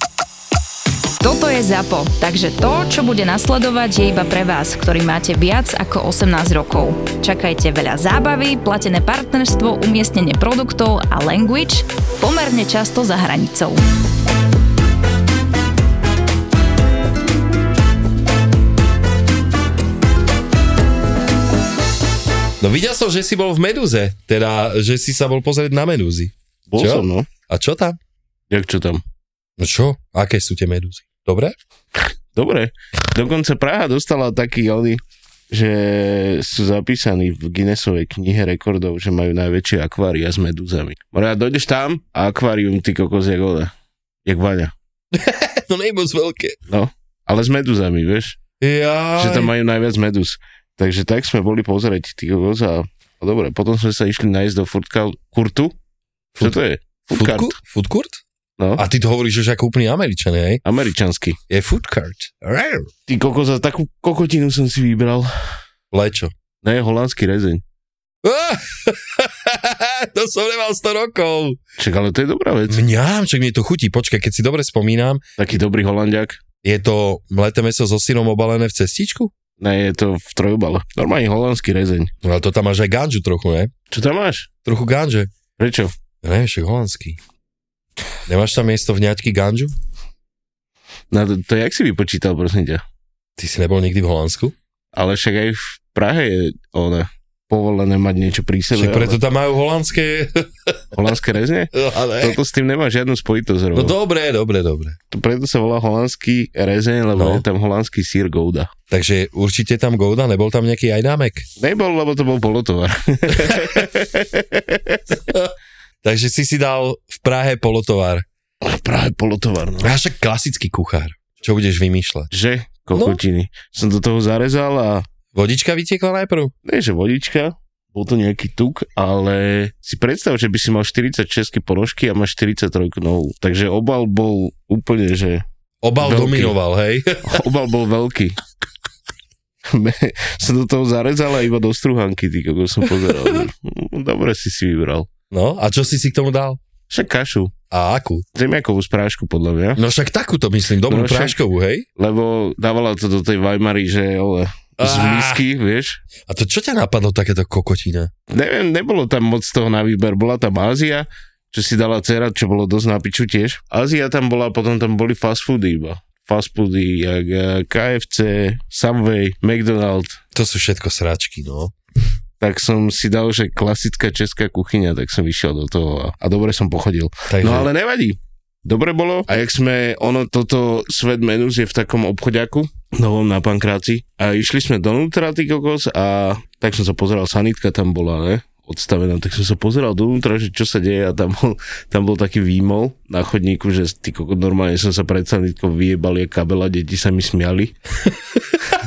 Toto je ZAPO, takže to, čo bude nasledovať, je iba pre vás, ktorý máte viac ako 18 rokov. Čakajte veľa zábavy, platené partnerstvo, umiestnenie produktov a language pomerne často za hranicou. No videl som, že si bol v Medúze, teda, že si sa bol pozrieť na Medúzy. Bol Čo? som, no. A čo tam? Jak čo tam? No čo? Aké sú tie Medúzy? Dobre? Dobre. Dokonca Praha dostala taký oni, že sú zapísaní v Guinnessovej knihe rekordov, že majú najväčšie akvária s medúzami. Moria, dojdeš tam a akvárium, ty kokos, jak ona. Jak vaňa. No nejmo z veľké. Ale s medúzami, vieš? Ja. Že tam majú najviac medúz. Takže tak sme boli pozrieť, ty kokos, a a dobre, potom sme sa išli nájsť do foodka, kurtu. Čo Food- to je? Food Food, cart. court? food court? No. A ty to hovoríš už ako úplný Američan, hej? Američanský. Je food court. Rare. Ty kokos, a takú kokotinu som si vybral. Lečo. Ne, holandský rezeň. Ah! to som nemal 100 rokov. Čak, ale to je dobrá vec. Mňam, čak mi to chutí. Počkaj, keď si dobre spomínam, Taký dobrý holandiak. je to mleté meso so syrom obalené v cestičku? Ne, je to v trojobale. Normálny holandský rezeň. No ale to tam máš aj ganžu trochu, ne? Čo tam máš? Trochu ganže. Prečo? Ja neviem, však holandský. Nemáš tam miesto v nejaký ganžu? Na to, to jak si vypočítal, prosím ťa? Ty si nebol nikdy v Holandsku? Ale však aj v Prahe je ona povolené mať niečo pri sebe. Však preto tam majú holandské... ale holandské rezne? Ale... Toto s tým nemá žiadnu spojitosť. No No to... dobre, dobre, dobre. Preto sa volá holandský rezeň, lebo No. no. je tam holandský sír Gouda. Takže určite tam Gouda, nebol tam nejaký aj námek. Nebol, lebo to bol polotovar. Takže si si dal v Prahe polotovar. Práve polotovar, no. A však klasický kuchár. Čo budeš vymýšľať? Že? Kokotiny. No. Som do toho zarezal a Vodička vytiekla najprv? nie že vodička, bol to nejaký tuk, ale si predstav, že by si mal 46 ponožky a máš 43 novú. Takže obal bol úplne, že Obal Veľký. dominoval, hej? obal bol veľký. som do toho zarezal a iba do struhanky, ty, ako som pozeral. no, Dobre si si vybral. No, a čo si si k tomu dal? Však kašu. A akú? Zemiakovú sprášku, podľa mňa. No však takú to myslím, dobrú no, No však- práškovú, hej? Lebo dávala to do tej Weimary, že ole, z Á. misky, vieš. A to čo ťa napadlo takéto kokotina? Neviem, nebolo tam moc toho na výber. Bola tam Ázia, čo si dala dcera, čo bolo dosť na piču tiež. Ázia tam bola, potom tam boli fast foody iba. Fast foody, jak eh, KFC, Subway, McDonald's. To sú všetko sračky, no. Tak som si dal, že klasická česká kuchyňa, tak som išiel do toho a, a dobre som pochodil. Takže, No ale nevadí. Dobre bolo. A jak sme, ono toto svet menus je v takom obchodiaku, novom na Pankráci. A išli sme donútra, ty kokos, a tak som sa pozeral, sanitka tam bola, ne? odstavená, tak som sa pozeral dovnútra, že čo sa deje a tam bol, tam bol taký výmol na chodníku, že ty kokos, normálne som sa pred sanitkou vyjebal, je kabela, deti sa mi smiali.